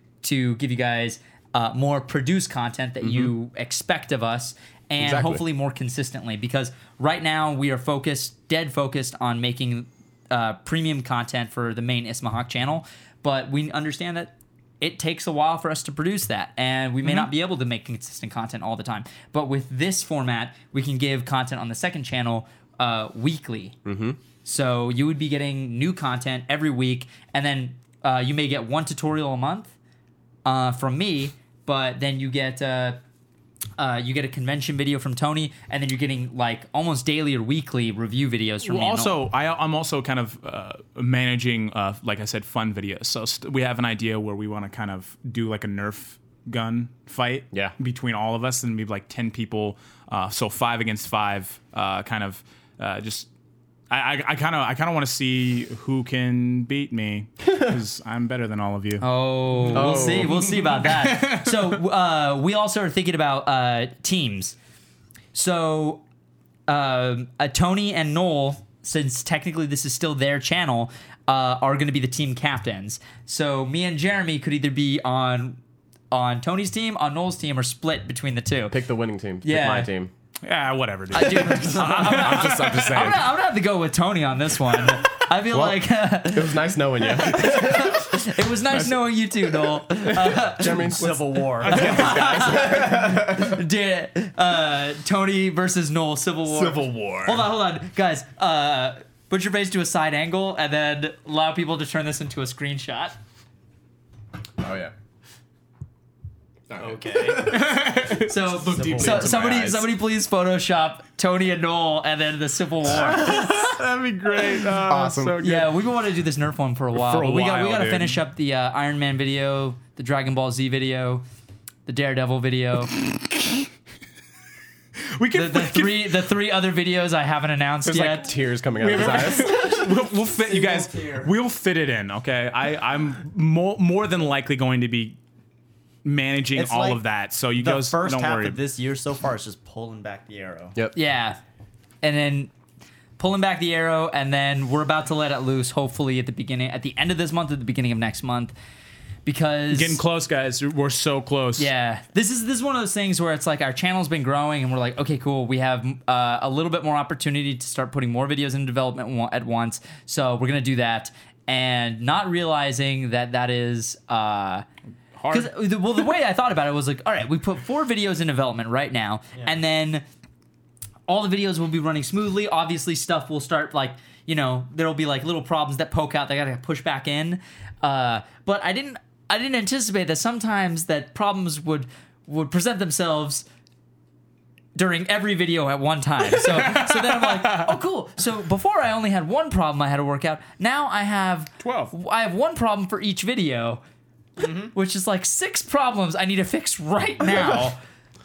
to give you guys uh, more produced content that you expect of us, and Exactly. hopefully more consistently. Because right now we are focused, dead focused on making uh, premium content for the main Ismahawk channel, but we understand that. It takes a while for us to produce that, and we may not be able to make consistent content all the time. But with this format, we can give content on the second channel uh, weekly, so you would be getting new content every week, and then uh, you may get one tutorial a month uh, from me, but then you get uh, uh, you get a convention video from Tony, and then you're getting like almost daily or weekly review videos from Well, me. and also, Nolan. I, I'm also kind of uh, managing, uh, like I said, fun videos. So st- we have an idea where we want to kind of do like a Nerf gun fight Yeah. between all of us and maybe like 10 people. Uh, so five against five, uh, kind of uh, just. I kind of I kind of want to see who can beat me because I'm better than all of you. Oh, we'll see. We'll see about that. so uh, we also are thinking about uh, teams. So um, uh, Tony and Noel, since technically this is still their channel, uh, are going to be the team captains. So me and Jeremy could either be on on Tony's team, on Noel's team, or split between the two. Pick the winning team. Yeah. Pick my team. Yeah, whatever, dude. Dude, I'm, I'm, Just, I'm just I'm saying. gonna, I'm gonna have to go with Tony on this one. I feel Well- like it was nice knowing you. it was nice knowing you too, Noel. Jeremy, Civil War. Did uh, Tony versus Noel Civil War? War. Hold on, hold on, guys. Uh, put your face to a side angle and then allow people to turn this into a screenshot. Oh yeah. Okay. So, deeply so into my somebody, eyes. somebody, please Photoshop Tony and Noel, and then the Civil War. That'd be great. awesome. Awesome. so yeah, we've been wanting to do this Nerf one for a while. For a but we got we while, got to dude. finish up the uh, Iron Man video, the Dragon Ball Z video, the Daredevil video, We the, can. the three the three other videos I haven't announced There's yet. like tears coming out of his have eyes. we'll, we'll fit you guys. tier. We'll fit it in. Okay. I I'm more more than likely going to be managing It's all like of that. So you The guys first don't half worry. of this year so far is just pulling back the arrow. Yep. yeah, and then pulling back the arrow, and then we're about to let it loose. Hopefully, at the beginning, at the end of this month, at the beginning of next month, because Getting close, guys. We're so close. Yeah, this is this is one of those things where it's like our channel's been growing, and we're like, okay, cool. We have uh, a little bit more opportunity to start putting more videos into development wa- at once. So we're gonna do that, and not realizing that that is. Uh, because Hard. well, the way I thought about it was like, all right, we put four videos in development right now, and then all the videos will be running smoothly. Obviously, stuff will start like you know there'll be like little problems that poke out. They gotta push back in. Uh, but I didn't I didn't anticipate that sometimes that problems would would present themselves during every video at one time. So so then I'm like, oh cool. So before I only had one problem I had to work out. Now I have 12. I have one problem for each video. Which is like six problems I need to fix right now.